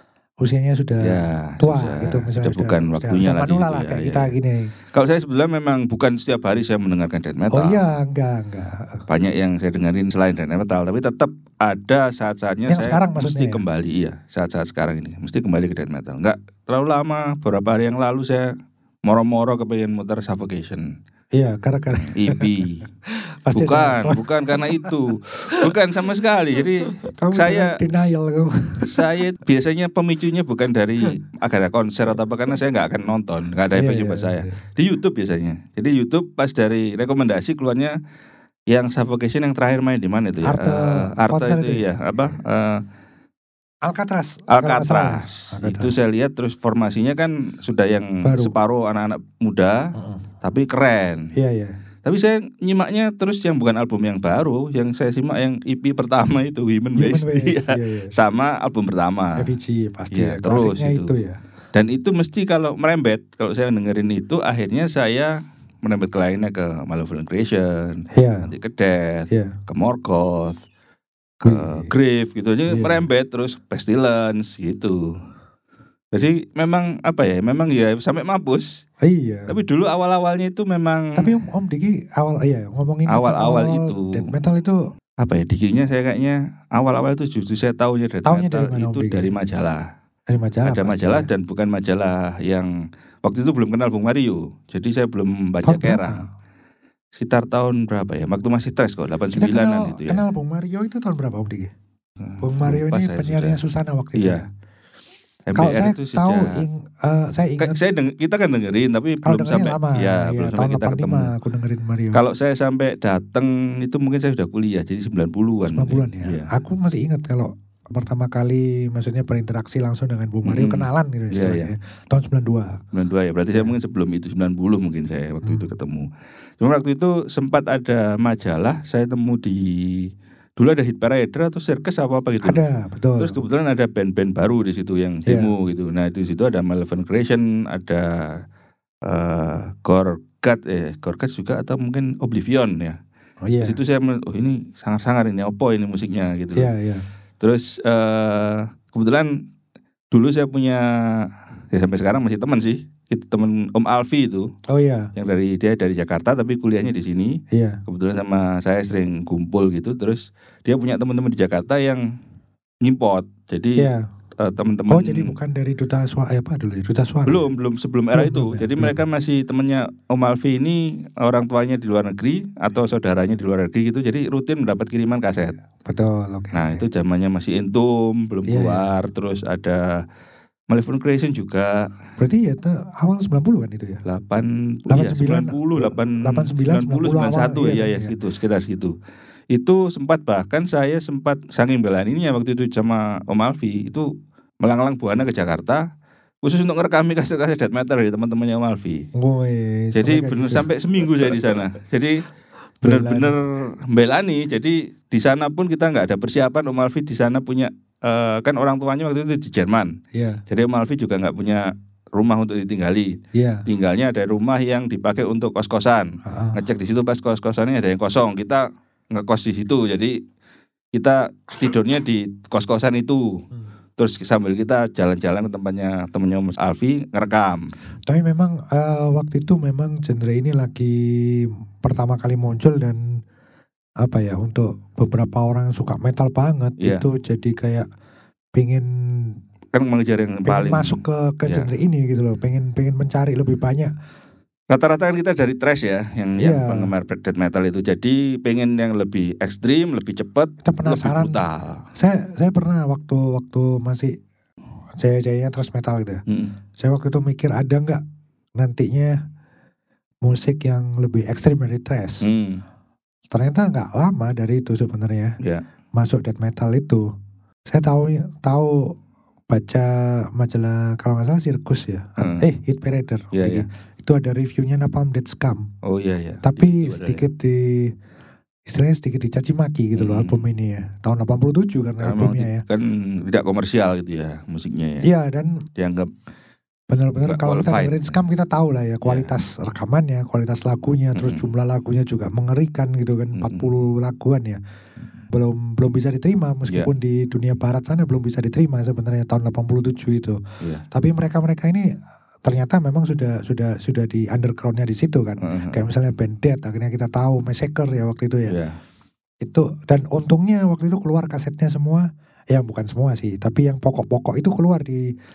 usianya sudah Ya, Iya, tua sudah- gitu misalnya sudah bukan sudah waktunya sudah lagi. itu manula lah ya, kayak ya, kita ya. gini. Kalau saya sebenarnya memang bukan setiap hari saya mendengarkan death metal. Oh iya enggak enggak. Banyak yang saya dengerin selain death metal, tapi tetap ada saat-saatnya saya Yang sekarang mesti maksudnya ya? kembali iya, saat-saat sekarang ini mesti kembali ke death metal. Nggak terlalu lama, beberapa hari yang lalu saya moro-moro kepengen muter Suffocation Iya gara-gara EP. pasti ada- bukan, bukan karena itu. Bukan sama sekali. Jadi Kamu saya jangan gitu. denial kamu. saya biasanya pemicunya bukan dari agak ada konser atau apa karena saya nggak akan nonton, nggak ada Iya, efeknya iya, buat saya. iya. Di YouTube biasanya. Jadi YouTube pas dari rekomendasi keluarnya yang Suffocation yang terakhir main di mana itu ya? Arte, Eh, Arte konser itu, itu. ya, apa? Eh, Alcatraz. Alcatraz. Alcatraz. Itu saya lihat terus formasinya kan sudah yang Baru. separuh anak-anak muda Heeh. tapi keren. Iya iya. Tapi saya nyimaknya terus yang bukan album yang baru, yang saya simak yang EP pertama itu Human Human Waste, Waste. Iya. Iya iya. sama album pertama. FEG pasti Iya, ya. terus Klasiknya itu. itu ya. Dan itu mesti kalau merembet, kalau saya dengerin itu akhirnya saya merembet ke lainnya ke Malevolent Creation, Iya. nanti ke Death, Iya. ke Morgoth, ke Wih. Grave gitu. Jadi Iya. merembet terus Pestilence gitu. Jadi memang apa ya? Memang ya sampai mampus. Iya. Tapi dulu awal-awalnya itu memang Tapi Om, Om Diki awal iya ngomongin Awal-awal awal itu. death metal itu apa ya dikitnya saya kayaknya awal-awal itu justru saya tahunya dari Tahunya metal dari mana, Om itu Biki? dari majalah. Dari majalah. Ada pasti majalah ya. dan bukan majalah yang waktu itu belum kenal Bung Mario. Jadi saya belum baca Tahun berapa? Kera. Sekitar tahtahun berapa ya? Waktu masih stres kok, Kita 89-an kenal, itu ya. Hmm, kenal Bung Mario itu tahun berapa Om Diki? Bung Mario lupa ini saya penyiarnya Susana waktu itu. Iya. ya? Kalau MBR saya itu tahu, sejak- ing- eh, saya Kayak ingat saya deng- kita kan dengerin tapi kalau belum dengerin sampai lama. ya, Iya, belum sampai tahun kita 85 ketemu. aku dengerin Mario. Kalau saya sampai datang itu mungkin saya sudah kuliah jadi 90-an. 90-an mungkin. ya. Iya. Aku masih ingat kalau pertama kali maksudnya berinteraksi langsung dengan Bung Mario Hmm. kenalan gitu Iya, istilahnya. Tahun 92. 92 ya. Berarti saya Iya. mungkin sebelum itu 90 mungkin saya waktu Hmm. itu ketemu. Cuma waktu itu sempat ada majalah saya temu di dulu ada Hit Parade atau Circus apa apa gitu. Ada, betul. Terus kebetulan ada band-band baru di situ yang Iya. demo gitu. Nah, di situ ada Malevolent Creation, ada eh Gorgat eh Gorgat juga atau mungkin Oblivion ya. oh iya. Di situ saya men- oh ini sangar-sangar ini opo ini musiknya gitu. Iya, iya. Terus eh kebetulan dulu saya punya ya sampai sekarang masih teman sih. Itu teman Om Alfi itu Oh iya, yang dari dia dari Jakarta tapi kuliahnya di sini. iya. Kebetulan sama saya sering kumpul gitu. Terus dia punya teman-teman di Jakarta yang ngimport. Jadi Iya. eh, teman-teman Oh, jadi bukan dari duta suara apa dulu ya? Duta suara. belum belum sebelum era Belum, itu. belum ya, Jadi belum. mereka masih temannya Om Alfi ini orang tuanya di luar negeri atau saudaranya di luar negeri gitu. Jadi rutin mendapat kiriman kaset. Betul, oke. Nah itu zamannya masih entum belum Iya, iya. keluar terus ada Malevolent Creation juga Berarti ya te, awal 90 kan itu ya? 8 89, 90 8 89, 90, 91 91, iya, ya ya iya. segitu sekitar segitu. Itu sempat bahkan saya sempat saking belaninya waktu itu sama Om Alfi itu melanglang buana ke Jakarta khusus untuk ngerekami kaset-kaset death metal dari teman-temannya Om Alfi. Woi. Jadi kayak benar gitu. sampai seminggu saya di sana. Jadi benar-benar membelani. Jadi di sana pun kita nggak ada persiapan. Om Alfi di sana punya eh, kan orang tuanya waktu itu di Jerman. Iya, Jadi Om Alfi juga nggak punya rumah untuk ditinggali. iya. Tinggalnya ada rumah yang dipakai untuk kos-kosan. Ah, ah. Ngecek di situ pas kos-kosannya ada yang kosong. Kita ngekos di situ. Jadi kita tidurnya di kos-kosan itu. Hmm. Terus sambil kita jalan-jalan ke tempatnya temennya Mas Alfi ngerekam. Tapi memang eh, waktu itu memang genre ini lagi pertama kali muncul dan apa ya untuk beberapa orang yang suka metal banget Iya. itu jadi kayak pengen Kan mengejar yang paling pengen masuk ke ke Iya. genre ini gitu loh pengen pengen mencari lebih banyak Rata-rata kan kita dari trash ya, yang yang Iya. penggemar death metal itu. Jadi pengen yang lebih ekstrim, lebih cepat, kita lebih penasaran brutal. saya saya pernah waktu waktu masih saya jayanya terus metal gitu ya. Mm. saya waktu itu mikir ada nggak nantinya musik yang lebih ekstrim dari thrash Mm. ternyata nggak lama dari itu sebenarnya Ya. masuk death metal itu saya tahu tahu baca majalah kalau nggak salah sirkus ya At- Hmm. eh hit parader Iya, Jadi, iya. itu ada reviewnya napalm death scum Oh iya ya. tapi Itu ada sedikit di istilahnya sedikit dicaci maki gitu loh Hmm. album ini ya tahun 87 karena Karena memang albumnya ya ti- kan tidak komersial gitu ya musiknya ya. iya dan Dianggap benar-benar Nggak kalau kita qualified. Iya. dengerin scum kita tahu lah ya kualitas rekamannya kualitas lagunya terus Mm-mm. jumlah lagunya juga mengerikan gitu kan Mm-mm. 40 laguan ya belum belum bisa diterima Iya. meskipun di dunia barat sana belum bisa diterima sebenarnya tahun 87 itu Iya. tapi mereka-mereka ini ternyata memang sudah sudah sudah di undergroundnya di situ kan Heeh. kayak misalnya band Dead akhirnya kita tahu Massacre ya waktu itu ya Iya. itu dan untungnya waktu itu keluar kasetnya semua ya bukan semua sih tapi yang pokok-pokok itu keluar di